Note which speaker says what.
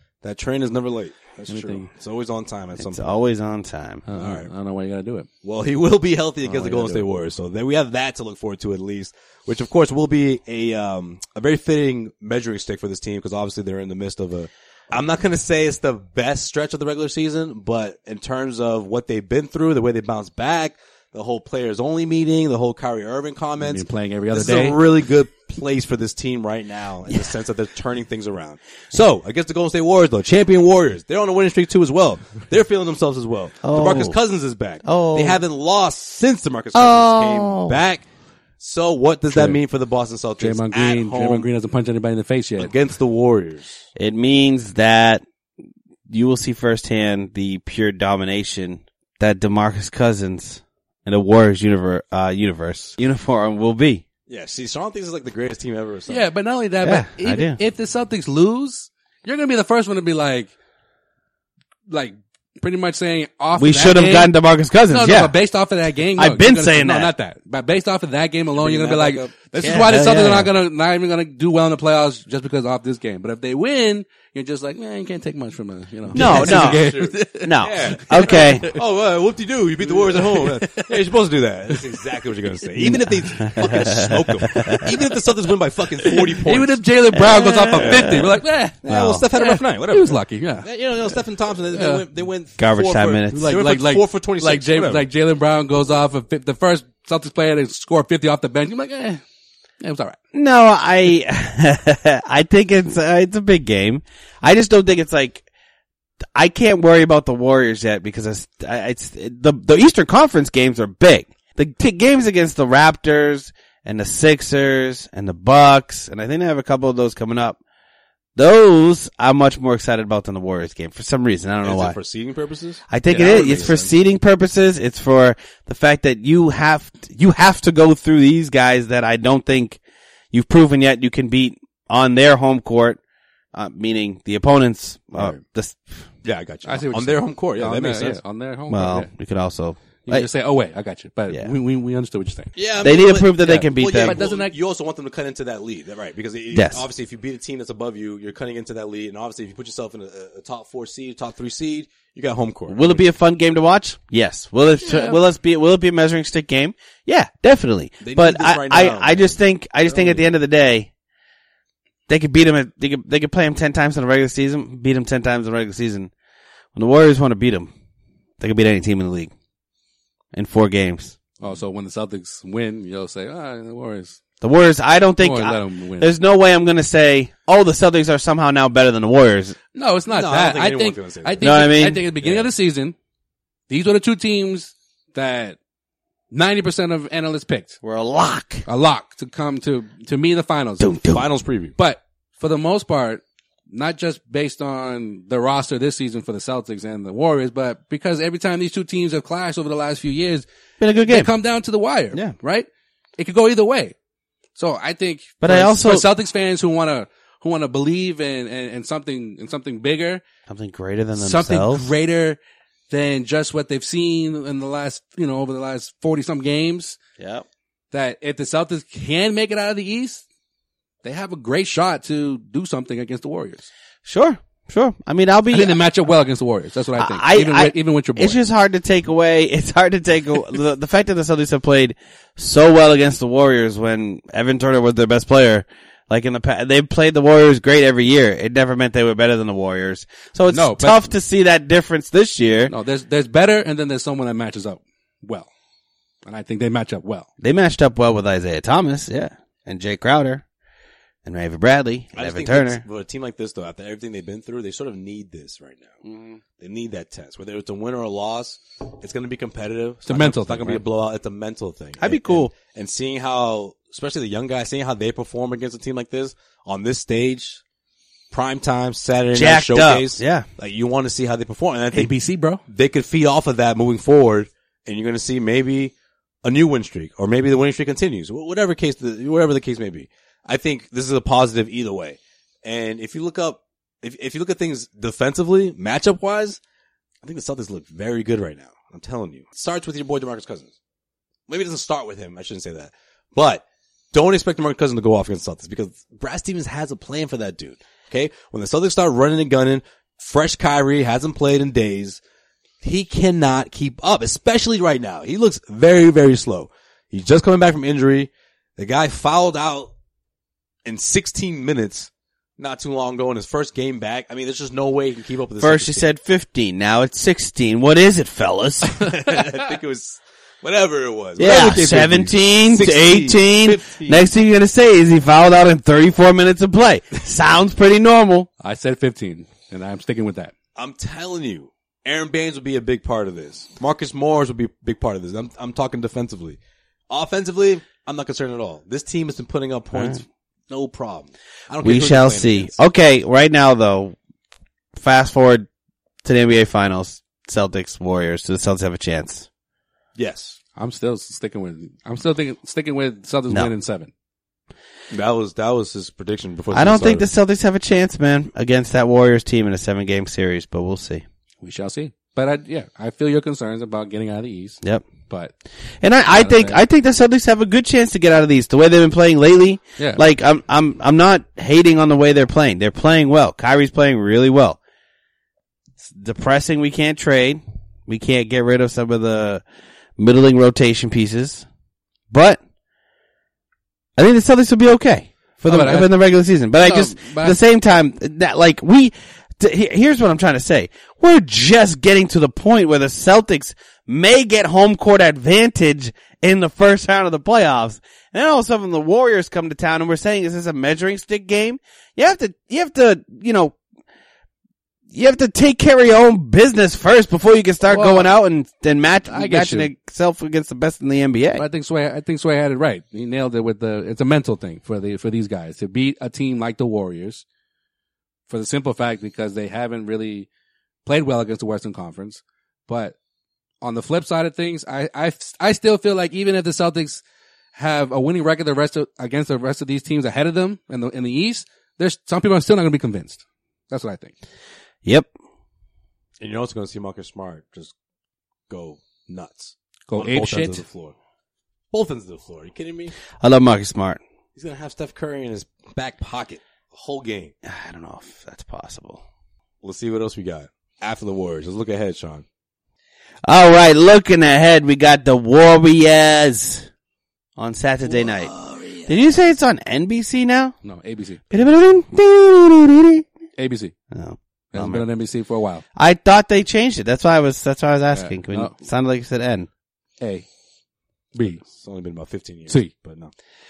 Speaker 1: that train is never late. That's
Speaker 2: Anything.
Speaker 1: true. It's always on time at some
Speaker 3: it's
Speaker 1: point.
Speaker 3: always on time.
Speaker 2: I don't, know- I don't know why you got to do it.
Speaker 1: Well, he will be healthy against
Speaker 3: Oh,
Speaker 1: the
Speaker 3: yeah,
Speaker 1: Golden State
Speaker 3: dude.
Speaker 1: Warriors, so then we have that to look forward to at least, which of course will be a um, a very fitting measuring stick for this team because obviously they're in the midst of a. I'm not going to say it's the best stretch of the regular season, but in terms of what they've been through, the way they bounced back, the whole players only meeting, the whole Kyrie Irving comments,
Speaker 2: Been playing every other
Speaker 1: this
Speaker 2: day.
Speaker 1: is a really good place for this team right now in the sense that they're turning things around. So against the Golden State Warriors, though, champion Warriors, they're on a winning streak too as well. They're feeling themselves as well.
Speaker 2: Oh.
Speaker 1: DeMarcus Cousins is back.
Speaker 3: Oh.
Speaker 1: they haven't lost since DeMarcus Cousins
Speaker 3: Oh.
Speaker 1: came back. So what does that mean for the Boston Celtics
Speaker 2: Draymond
Speaker 1: at
Speaker 2: Green,
Speaker 1: home
Speaker 2: Draymond Green hasn't punched anybody in the face yet.
Speaker 1: against the Warriors?
Speaker 3: It means that you will see firsthand the pure domination that DeMarcus Cousins in the Warriors universe, uh, universe uniform will be.
Speaker 1: Yeah, see, Sean thinks it's like the greatest team ever. Or something.
Speaker 2: Yeah, but not only that, but
Speaker 3: Yeah, I
Speaker 2: even
Speaker 3: do.
Speaker 2: if the Celtics lose, you're going to be the first one to be like, like pretty much saying off.
Speaker 3: We
Speaker 2: of that
Speaker 3: should have
Speaker 2: game-
Speaker 3: gotten DeMarcus Cousins.
Speaker 2: No, no,
Speaker 3: yeah,
Speaker 2: but based off of that game,
Speaker 3: I've
Speaker 2: no,
Speaker 3: been
Speaker 2: you're gonna-
Speaker 3: saying
Speaker 2: no,
Speaker 3: that.
Speaker 2: not that. But based off of that game alone, you're gonna be
Speaker 1: that
Speaker 2: like,
Speaker 1: back up.
Speaker 2: "This is
Speaker 3: Yeah,
Speaker 2: why the
Speaker 3: hell
Speaker 2: Celtics
Speaker 3: yeah.
Speaker 2: are not gonna not even gonna do well in the playoffs just because off this game." But if they win, you're just like, "Man, you can't take much from a you know."
Speaker 3: no, no, no. Okay,
Speaker 1: Oh, uh, whoop de doo! You beat the Warriors at home. Yeah, you're supposed to do that. That's exactly what you're going to say. Even if they fucking smoke them, even if the Celtics win by fucking forty points,
Speaker 2: Even if Jalen Brown goes off of fifty, we're like, eh, "Yeah,
Speaker 1: Yeah, well, Steph had a rough night. Whatever.
Speaker 2: he was lucky." Yeah,
Speaker 1: Yeah, You know, you know Stephen Thompson. They, they
Speaker 2: Yeah.
Speaker 1: went. They went
Speaker 3: Garbage
Speaker 1: four
Speaker 3: time
Speaker 1: for,
Speaker 3: minutes.
Speaker 1: Like, they
Speaker 2: like
Speaker 1: went
Speaker 2: like
Speaker 1: for
Speaker 2: like
Speaker 1: four for twenty six.
Speaker 2: Like Jalen like Jalen Brown goes off of fif- the first Celtics player to score fifty off the bench. I'm like, eh, it was all right.
Speaker 3: no. I I think it's uh, it's a big game. I just don't think it's like I can't worry about the Warriors yet because it's, I- it's the the Eastern Conference games are big. The t- games against the Raptors and the Sixers and the Bucks, and I think I have a couple of those coming up. Those I'm much more excited about than the Warriors game for some reason. I don't know why.
Speaker 1: for seeding purposes.
Speaker 3: I think
Speaker 1: Yeah, that
Speaker 3: it
Speaker 1: would
Speaker 3: is. It's
Speaker 1: make
Speaker 3: for
Speaker 1: sense.
Speaker 3: seeding purposes. It's for the fact that you have t- you have to go through these guys that I don't think you've proven yet you can beat on their home court, uh, meaning the opponents. Uh, the s
Speaker 1: Yeah, I got you.
Speaker 2: I see what
Speaker 1: on
Speaker 2: you're
Speaker 1: their
Speaker 2: saying.
Speaker 1: home court. Yeah,
Speaker 2: on
Speaker 1: that
Speaker 2: their-
Speaker 1: makes sense.
Speaker 2: yeah, on their home.
Speaker 3: well,
Speaker 2: court, yeah.
Speaker 3: you could also
Speaker 2: you can just say, "Oh wait, I got you," but
Speaker 3: Yeah.
Speaker 2: we, we we understood what you're saying.
Speaker 1: Yeah, I
Speaker 3: They
Speaker 1: mean,
Speaker 3: need to
Speaker 1: but-
Speaker 3: prove that they can beat
Speaker 1: well, yeah,
Speaker 3: them.
Speaker 1: but doesn't that, you also want them to cut into that lead, that- right? Because it, it-
Speaker 3: Yes.
Speaker 1: obviously, if you beat a team that's above you, you're cutting into that lead, and obviously, if you put yourself in a, a top four seed, top three seed, you got home court.
Speaker 3: Will it be a fun game to watch? Yes. Will it? Will us be? Will it be a measuring stick game? Yeah, definitely.
Speaker 1: They
Speaker 3: But
Speaker 1: need this
Speaker 3: I,
Speaker 1: right now,
Speaker 3: I, I
Speaker 1: man.
Speaker 3: just think, I just think
Speaker 2: Oh.
Speaker 3: at the end of the day, they could beat him. At, they could, they could play him ten times in the regular season. Beat him ten times in the regular season. When the Warriors want to beat him, they could beat any team in the league in four games.
Speaker 2: Oh, so when the Celtics win, you'll say, "Ah, the Warriors."
Speaker 3: The Warriors, I don't think.
Speaker 2: Warriors
Speaker 3: I-
Speaker 2: let 'em win.
Speaker 3: there's no way I'm going to say, oh, the Celtics are somehow now better than the Warriors.
Speaker 2: No, it's not
Speaker 1: No, I don't
Speaker 2: that.
Speaker 1: think
Speaker 2: I
Speaker 1: anyone's
Speaker 2: think
Speaker 1: gonna say that.
Speaker 2: I think
Speaker 3: Know what I mean?
Speaker 2: I think at the beginning of the season, these were the two teams that ninety percent of analysts picked
Speaker 3: We're a lock.
Speaker 2: a lock to come to to me the finals.
Speaker 1: Finals preview.
Speaker 2: But for the most part, not just based on the roster this season for the Celtics and the Warriors, but because every time these two teams have clashed over the last few years,
Speaker 3: Been a good
Speaker 2: they
Speaker 3: game.
Speaker 2: come down to the wire.
Speaker 3: Yeah.
Speaker 2: Right? It could go either way. So I think
Speaker 3: But
Speaker 2: for-
Speaker 3: I also-
Speaker 2: for Celtics fans who wanna who wanna believe in, in, in something in something bigger,
Speaker 3: Something greater than themselves.
Speaker 2: something greater than just what they've seen in the last you know, over the last forty some games,
Speaker 3: Yep.
Speaker 2: that if the Celtics can make it out of the East, they have a great shot to do something against the Warriors.
Speaker 3: Sure, sure. I mean, I'll be.
Speaker 2: I think they match up well against the Warriors. That's what I think.
Speaker 3: I-
Speaker 2: even,
Speaker 3: I-
Speaker 2: with, even with your boy.
Speaker 3: It's just hard to take away. It's hard to take aw- the, the fact that the Celtics have played so well against the Warriors when Evan Turner was their best player. Like in the past, they've played the Warriors great every year. It never meant they were better than the Warriors. So it's
Speaker 2: No, but-
Speaker 3: tough to see that difference this year.
Speaker 2: no, there's there's better, and then there's someone that matches up well, and I think they match up well.
Speaker 3: They matched up well with Isaiah Thomas, yeah, and Jay Crowder, and Raven Bradley, and
Speaker 1: I just
Speaker 3: Evan
Speaker 1: think
Speaker 3: Turner.
Speaker 1: that's- for a team like this, though, after everything they've been through, they sort of need this right now. They need that test. Whether it's a win or a loss, it's going to be competitive. It's
Speaker 2: a
Speaker 1: not gonna-
Speaker 2: mental
Speaker 1: It's not
Speaker 2: thing,
Speaker 1: going to be a
Speaker 2: right?
Speaker 1: blowout. It's a mental thing.
Speaker 3: That'd be
Speaker 1: And-
Speaker 3: cool.
Speaker 1: And, and seeing how, especially the young guys, seeing how they perform against a team like this on this stage prime time Saturday night
Speaker 3: Jacked up.
Speaker 1: showcase.
Speaker 3: Yeah.
Speaker 1: like you want to see how they perform, and I think
Speaker 2: ABC, bro.
Speaker 1: they could feed off of that moving forward, and you're going to see maybe a new win streak, or maybe the winning streak continues. Wh- Whatever case, the, whatever the case may be, I think this is a positive either way. And if you look up, if if you look at things defensively, matchup wise, I think the Celtics look very good right now. I'm telling you, it starts with your boy Demarcus Cousins. Maybe it doesn't start with him. I shouldn't say that, but don't expect Demarcus Cousins to go off against the Celtics because Brad Stevens has a plan for that dude. Okay, when the Celtics start running and gunning, fresh Kyrie hasn't played in days he cannot keep up, especially right now. He looks very, very slow. He's just coming back from injury. The guy fouled out in 16 minutes not too long ago in his first game back. I mean, there's just no way he can keep up with this.
Speaker 3: First,
Speaker 1: Celtics
Speaker 3: she
Speaker 1: team.
Speaker 3: said 15. Now it's 16. What is it, fellas?
Speaker 1: I think it was whatever it was.
Speaker 3: yeah,
Speaker 1: Whatever the case may be.
Speaker 3: 17 to
Speaker 1: 16,
Speaker 3: 18.
Speaker 1: 15.
Speaker 3: Next thing you're going to say is he fouled out in 34 minutes of play. Sounds pretty normal.
Speaker 2: I said 15, and I'm sticking with that.
Speaker 1: I'm telling you, Aaron Baines will be a big part of this. Marcus Morris will be a big part of this. I'm, I'm talking defensively. Offensively, I'm not concerned at all. This team has been putting up points, no problem. I don't
Speaker 3: We
Speaker 1: who they're
Speaker 3: shall
Speaker 1: playing
Speaker 3: see. Oh.
Speaker 1: against.
Speaker 3: Okay, right now though, fast forward to the NBA Finals. Celtics, Warriors. Do the Celtics have a chance?
Speaker 1: Yes,
Speaker 2: I'm still sticking with. I'm still thinking, sticking with Celtics
Speaker 3: No.
Speaker 2: win in seven.
Speaker 1: that was that was his prediction before.
Speaker 3: I don't think the
Speaker 1: this.
Speaker 3: Celtics have a chance, man, against that Warriors team in a seven game series, but we'll see.
Speaker 2: We shall see. But I, yeah, I feel your concerns about getting out of the East.
Speaker 3: Yep.
Speaker 2: But
Speaker 3: And I, I
Speaker 2: Not a
Speaker 3: think
Speaker 2: thing.
Speaker 3: I think the Celtics have a good chance to get out of these. The way they've been playing lately,
Speaker 2: Yeah.
Speaker 3: like I'm I'm I'm not hating on the way they're playing. They're playing well. Kyrie's playing really well. It's depressing. We can't trade. We can't get rid of some of the middling rotation pieces, but I think the Celtics will be okay for the
Speaker 2: Oh, but I-
Speaker 3: in the regular season. But I
Speaker 2: No,
Speaker 3: just
Speaker 2: but-
Speaker 3: at the same time that like we. t- he- Here's what I'm trying to say. We're just getting to the point where the Celtics may get home court advantage in the first round of the playoffs. And then all of a sudden the Warriors come to town and we're saying, is this a measuring stick game? You have to, you have to, you know, you have to take care of your own business first before you can start
Speaker 2: Well,
Speaker 3: going out and, and match,
Speaker 2: I get
Speaker 3: matching
Speaker 2: you.
Speaker 3: itself against the best in the NBA.
Speaker 2: I think Sway, I think Sway had it right. He nailed it with the. It's a mental thing for the for these guys to beat a team like the Warriors, for the simple fact because they haven't really played well against the Western Conference. But on the flip side of things, I I, I still feel like even if the Celtics have a winning record the rest of, against the rest of these teams ahead of them in the in the East, there's some people are still not going to be convinced. That's what I think.
Speaker 3: yep.
Speaker 1: And you're also going to see Marcus Smart just go nuts.
Speaker 2: Go
Speaker 1: on
Speaker 2: ape
Speaker 1: both
Speaker 2: shit.
Speaker 1: ends of the floor. Both ends of the floor. Are you kidding me?
Speaker 3: I love Marcus Smart.
Speaker 1: He's going to have Steph Curry in his back pocket the whole game.
Speaker 3: I don't know if that's possible.
Speaker 1: Let's see what else we got after the Warriors. Let's look ahead, Sean.
Speaker 3: All right, looking ahead, we got the Warriors on Saturday night. Did you say it's on NBC now?
Speaker 2: No, ABC,
Speaker 3: No.
Speaker 2: ABC. It's been on NBC for a while.
Speaker 3: I thought they changed it. That's why I was. That's why I was asking.
Speaker 2: Yeah, Oh. no.
Speaker 3: It sounded like you said N.
Speaker 2: A, B.
Speaker 1: It's only been about 15 years.
Speaker 2: See.
Speaker 1: But no.